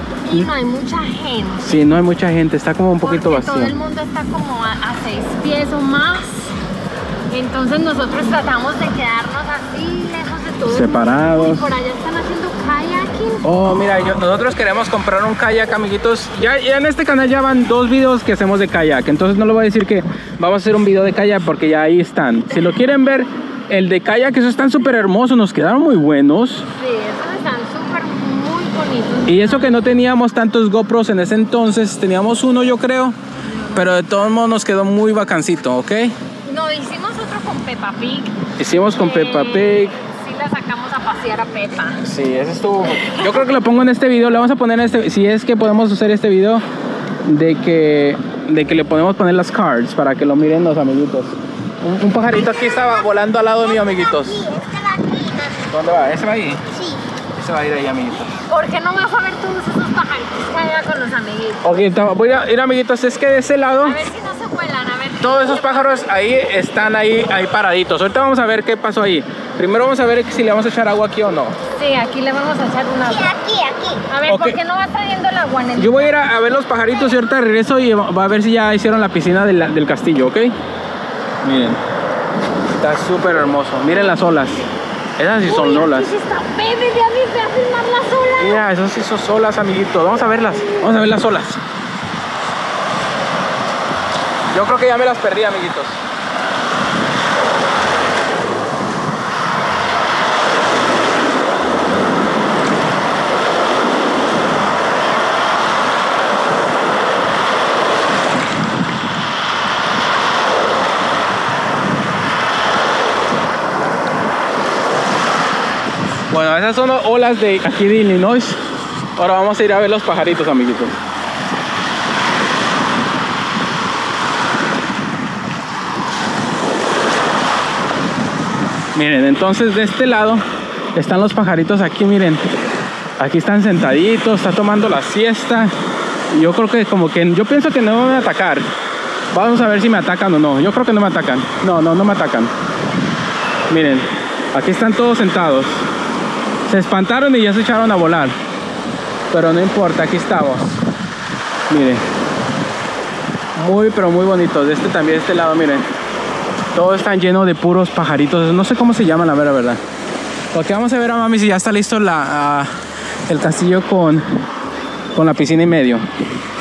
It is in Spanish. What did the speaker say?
Y no hay mucha gente. Sí, no hay mucha gente, está como un poquito porque todo el vacío. mundo está como a, a seis pies o más. Entonces nosotros tratamos de quedarnos así lejos de todo. el mundo. Separados. Y por allá están haciendo kayaking. Oh, mira, yo- nosotros queremos comprar un kayak, amiguitos. Ya, ya en este canal ya van dos videos que hacemos de kayak. Entonces no le voy a decir que vamos a hacer un video de kayak porque ya ahí están. Si lo quieren ver, el de kayak, esos están súper hermosos, nos quedaron muy buenos. Sí, esos están súper muy bonitos. Y eso que no teníamos tantos GoPros en ese entonces, teníamos uno yo creo. Pero de todos modos nos quedó muy bacancito, ¿ok? No, hicimos otro con Peppa Pig. Hicimos con Peppa Eh, Pig. Sí, la sacamos a pasear a Peppa. Sí, ese estuvo. Yo creo que lo pongo en este video. Le vamos a poner en este. Si es que podemos hacer este video de que de que le podemos poner las cards para que lo miren los amiguitos. Un, un pajarito aquí estaba volando al lado mío, amiguitos. Este. ¿Dónde va? ¿Ese va ahí? Sí. Ese va a ir ahí, amiguitos. ¿Por qué no vas a ver todos esos pajaritos allá con los amiguitos? Ok, voy a ir, amiguitos. Es que de ese lado, A ver si no se vuelan, a ver. todos esos pájaros ahí están ahí, ahí paraditos. Ahorita vamos a ver qué pasó ahí. Primero vamos a ver si le vamos a echar agua aquí o no. Sí, aquí le vamos a echar una. Sí, aquí, aquí. A ver, Ok. ¿por qué no vas trayendo el agua, Nelly? Yo voy a ir a, a ver los pajaritos y ahorita regreso y va a ver si ya hicieron la piscina del, del castillo, ¿ok? Miren, está súper hermoso. Miren las olas. Esas sí son olas. Aquí está bebé, a las olas. Mira, esas sí son olas, amiguitos. Vamos a verlas. Vamos a ver las olas. Yo creo que ya me las perdí, amiguitos. Esas son olas de aquí de Illinois. Ahora vamos a ir a ver los pajaritos, amiguitos. Miren, entonces de este lado están los pajaritos aquí, miren. Aquí están sentaditos, está tomando la siesta. Yo creo que como que, yo pienso que no me van a atacar. Vamos a ver si me atacan o no. Yo creo que no me atacan. No, no, no me atacan. Miren, aquí están todos sentados. Se espantaron y ya se echaron a volar. Pero no importa, aquí estamos. Miren. Muy, pero muy bonitos. De este también, de este lado, miren. Todos están llenos de puros pajaritos. No sé cómo se llaman, la verdad, verdad. Ok, vamos a ver a mami si ya está listo la, el castillo con, con la piscina y medio.